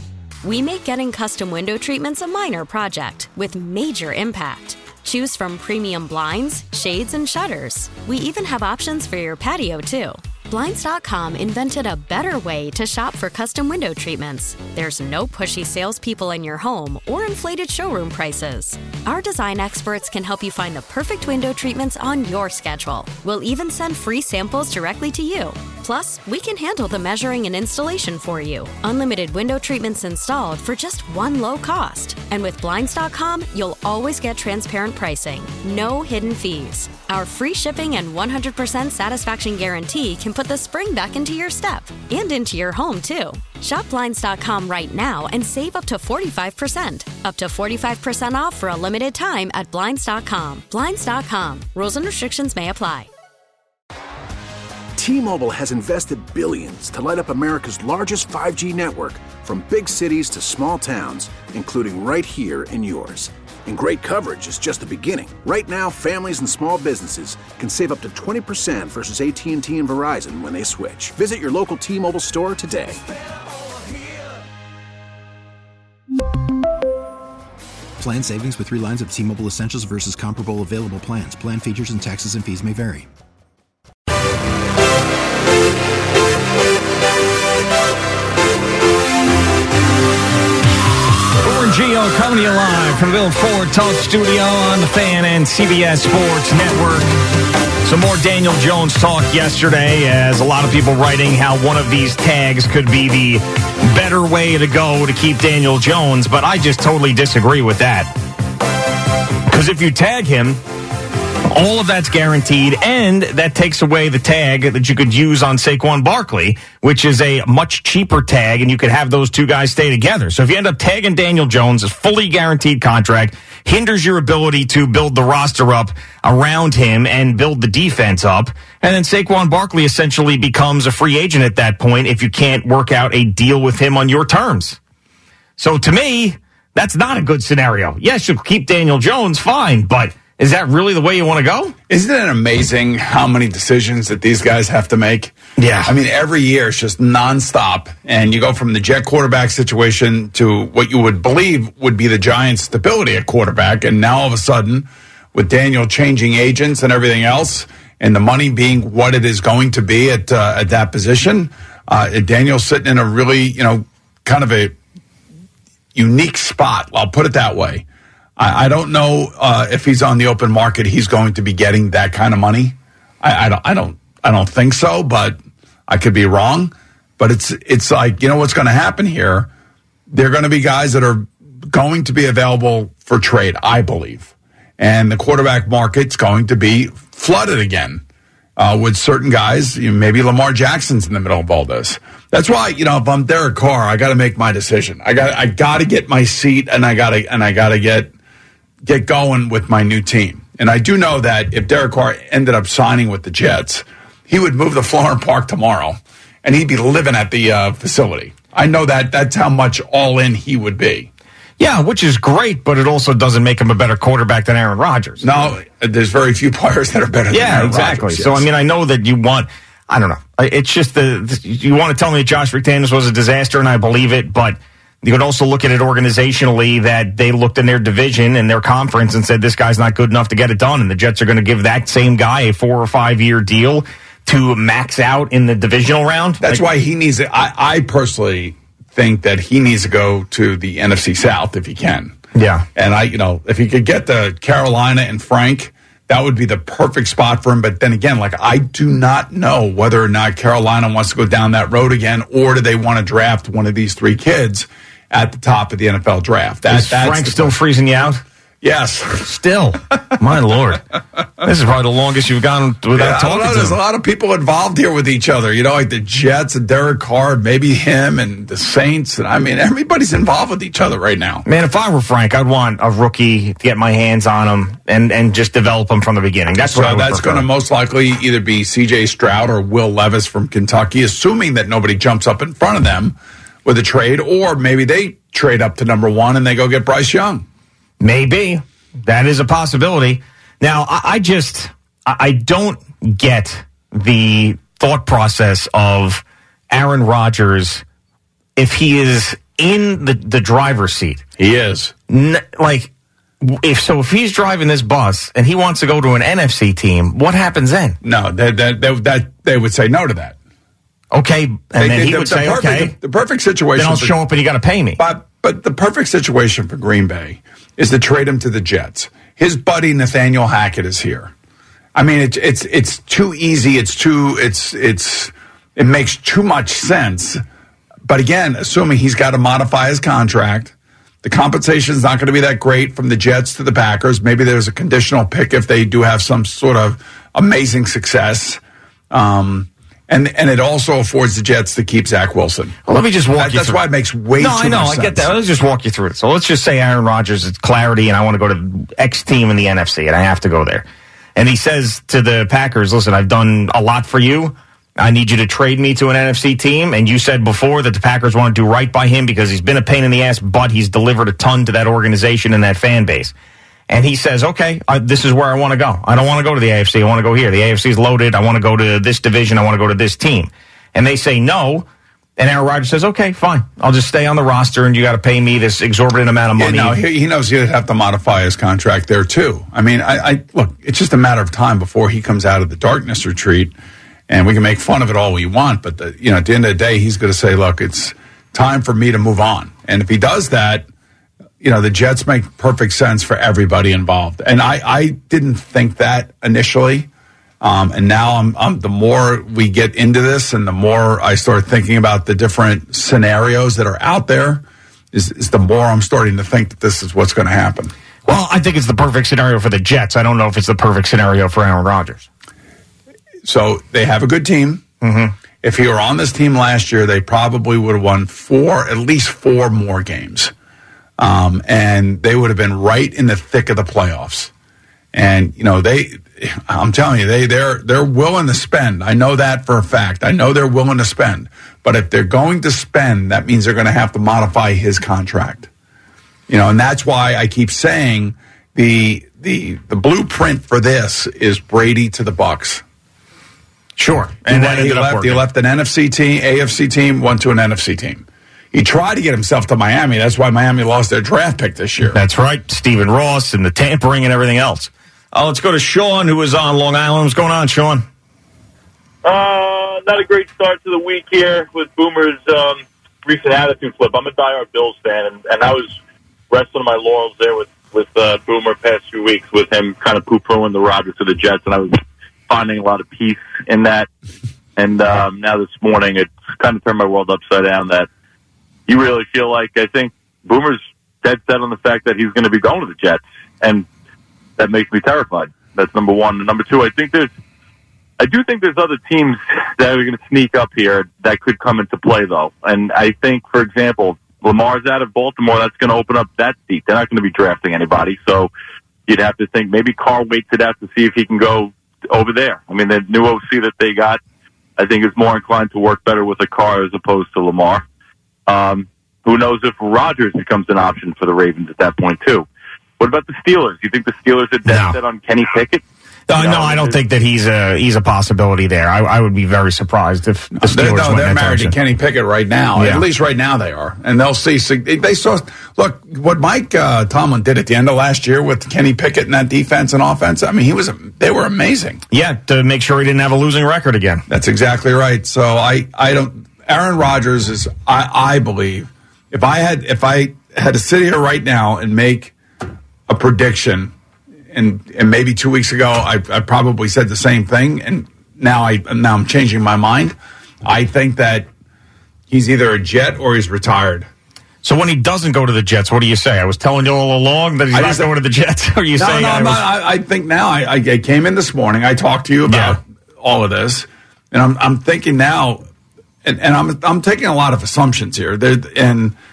We make getting custom window treatments a minor project with major impact. Choose from premium blinds, shades, and shutters. We even have options for your patio, too. Blinds.com invented a better way to shop for custom window treatments. There's no pushy salespeople in your home or inflated showroom prices. Our design experts can help you find the perfect window treatments on your schedule. We'll even send free samples directly to you. Plus, we can handle the measuring and installation for you. Unlimited window treatments installed for just one low cost. And with Blinds.com, you'll always get transparent pricing, no hidden fees. Our free shipping and 100% satisfaction guarantee can put the spring back into your step and into your home, too. Shop Blinds.com right now and save up to 45%. Up to 45% off for a limited time at Blinds.com. Blinds.com. Rules and restrictions may apply. T-Mobile has invested billions to light up America's largest 5G network from big cities to small towns, including right here in yours. And great coverage is just the beginning. Right now, families and small businesses can save up to 20% versus AT&T and Verizon when they switch. Visit your local T-Mobile store today. Plan savings with 3 lines of T-Mobile Essentials versus comparable available plans. Plan features and taxes and fees may vary. Gio coming to you live from the Bill Ford Talk Studio on the Fan and CBS Sports Network. Some more Daniel Jones talk yesterday, as a lot of people writing how one of these tags could be the better way to go to keep Daniel Jones, but I just totally disagree with that. Because if you tag him, all of that's guaranteed, and that takes away the tag that you could use on Saquon Barkley, which is a much cheaper tag, and you could have those two guys stay together. So if you end up tagging Daniel Jones, a fully guaranteed contract, hinders your ability to build the roster up around him and build the defense up. And then Saquon Barkley essentially becomes a free agent at that point if you can't work out a deal with him on your terms. So to me, that's not a good scenario. Yes, you keep Daniel Jones, fine, but is that really the way you want to go? Isn't it amazing how many decisions that these guys have to make? Yeah. I mean, every year it's just nonstop. And you go from the jet quarterback situation to what you would believe would be the Giants' stability at quarterback. And now all of a sudden, with Daniel changing agents and everything else, and the money being what it is going to be at, uh, at that position, uh, Daniel's sitting in a really, you know, kind of a unique spot. I'll put it that way. I, I don't know uh, if he's on the open market. He's going to be getting that kind of money. I, I don't. I don't. I don't think so. But I could be wrong. But it's it's like you know what's going to happen here. There are going to be guys that are going to be available for trade. I believe, and the quarterback market's going to be flooded again. Uh, with certain guys, you know, maybe Lamar Jackson's in the middle of all this. That's why, you know, if I'm Derek Carr, I got to make my decision. I got, I got to get my seat, and I got to, and I got to get get going with my new team. And I do know that if Derek Carr ended up signing with the Jets, he would move to Florham Park tomorrow, and he'd be living at the uh, facility. I know that that's how much all in he would be. Yeah, which is great, but it also doesn't make him a better quarterback than Aaron Rodgers. No, there's very few players that are better than yeah, exactly. Rodgers, So. I mean, I know that you want. I don't know. It's just the, the you want to tell me that Josh McDaniels was a disaster, and I believe it, but. You could also look at it organizationally that they looked in their division and their conference and said this guy's not good enough to get it done, and the Jets are going to give that same guy a four or five year deal to max out in the divisional round. That's Like, why he needs it. I, I personally think that he needs to go to the NFC South if he can. Yeah. And I, you know, if he could get the Carolina and Frank, that would be the perfect spot for him. But then again, like I do not know whether or not Carolina wants to go down that road again, or do they want to draft one of these three kids at the top of the NFL draft? That, Is Frank still question. freezing you out? Yes. Still, my lord, this is probably the longest you've gone without Yeah, I don't talking know. to There's a lot of people involved here with each other. You know, like the Jets and Derek Carr, maybe him and the Saints. And I mean, everybody's involved with each other right now. Man, if I were Frank, I'd want a rookie to get my hands on him and, and just develop him from the beginning. That's what I so that's going to most likely either be C.J. Stroud or Will Levis from Kentucky, assuming that nobody jumps up in front of them with a trade, or maybe they trade up to number one and they go get Bryce Young. Maybe that is a possibility. Now, I, I just I, don't get the thought process of Aaron Rodgers if he is in the, the driver's seat. He is. N- like, if so, if he's driving this bus and he wants to go to an NFC team, what happens then? No, that that that, that they would say no to that. Okay, and They- then they- he the, would the say, perfect, okay, the, the perfect situation. then I'll for- show up and you got to pay me. But but the perfect situation for Green Bay is to trade him to the Jets. His buddy Nathaniel Hackett is here. I mean, it's it's it's too easy. It's too it's it's it makes too much sense. But again, assuming he's got to modify his contract, the compensation is not going to be that great from the Jets to the Packers. Maybe there's a conditional pick if they do have some sort of amazing success. Um, and and it also affords the Jets to keep Zach Wilson. Well, let me just walk That- you that's through. why it makes way no, too I know, I get sense. that. Let's just walk you through it. So let's just say Aaron Rodgers is clarity, and I want to go to X team in the NFC, and I have to go there. And he says to the Packers, "Listen, I've done a lot for you. I need you to trade me to an NFC team." And you said before that the Packers want to do right by him because he's been a pain in the ass, but he's delivered a ton to that organization and that fan base. And he says, okay, uh, this is where I want to go. I don't want to go to the AFC. I want to go here. The AFC is loaded. I want to go to this division. I want to go to this team. And they say no. And Aaron Rodgers says, okay, fine. I'll just stay on the roster and you got to pay me this exorbitant amount of Yeah, money. no, he, he knows he'd have to modify his contract there too. I mean, I, I look, it's just a matter of time before he comes out of the darkness retreat, and we can make fun of it all we want. But the, you know, at the end of the day, he's going to say, "Look, it's time for me to move on." And if he does that, you know, the Jets make perfect sense for everybody involved. And I, I didn't think that initially. Um, and now I'm, I'm, the more we get into this and the more I start thinking about the different scenarios that are out there, is, is the more I'm starting to think that this is what's going to happen. well, I think it's the perfect scenario for the Jets. I don't know if it's the perfect scenario for Aaron Rodgers. So they have a good team. Mm-hmm. If he were on this team last year, they probably would have won four, at least four more games. Um, and they would have been right in the thick of the playoffs. And you know they, I'm telling you, they they're they're willing to spend. I know that for a fact. I know they're willing to spend. But if they're going to spend, that means they're going to have to modify his contract. You know, and that's why I keep saying the the the blueprint for this is Brady to the Bucks. Sure. And he left, he left an NFC team, AFC team, went to an NFC team. He tried to get himself to Miami. That's why Miami lost their draft pick this year. That's right. Stephen Ross and the tampering and everything else. Uh, let's go to Sean, who is on Long Island. What's going on, Sean? Uh, not a great start to the week here with Boomer's um, recent attitude flip. I'm a diehard Bills fan, and, and I was resting my laurels there with with uh, Boomer past few weeks with him kind of poo pooing the Rodgers to the Jets, and I was finding a lot of peace in that. And um, now this morning, it's kind of turned my world upside down. That you really feel like I think Boomer's dead set on the fact that he's going to be going to the Jets, and that makes me terrified. That's number one. And number two, I think there's I do think there's other teams that are going to sneak up here that could come into play, though. And I think, for example, Lamar's out of Baltimore. That's going to open up that seat. They're not going to be drafting anybody, so you'd have to think maybe Carr waits it out to see if he can go over there. I mean, the new OC that they got, I think, is more inclined to work better with a Carr as opposed to Lamar. Um, who knows if Rodgers becomes an option for the Ravens at that point too? What about the Steelers? You think the Steelers are dead No. set on Kenny Pickett? Uh, You no, I don't think that he's a he's a possibility there. I, I would be very surprised if the Steelers They're, no, they're that married to. Kenny Pickett right now. Yeah. At least right now they are, and they'll see. They saw. Look what Mike uh, Tomlin did at the end of last year with Kenny Pickett and that defense and offense. I mean, he was. They were amazing. Yeah, to make sure he didn't have a losing record again. That's exactly right. So I, I don't. Aaron Rodgers is. I, I believe if I had if I had to sit here right now and make a prediction, and and maybe two weeks ago I, I probably said the same thing, and now I now I'm changing my mind. I think that he's either a Jet or he's retired. So when he doesn't go to the Jets, what do you say? I was telling you all along that he's I not going to the Jets. Are you No, saying no, I was- not, I, I think now. I, I, I came in this morning. I talked to you about all of this, and I'm I'm thinking now, and, and I'm I'm taking a lot of assumptions here. There, and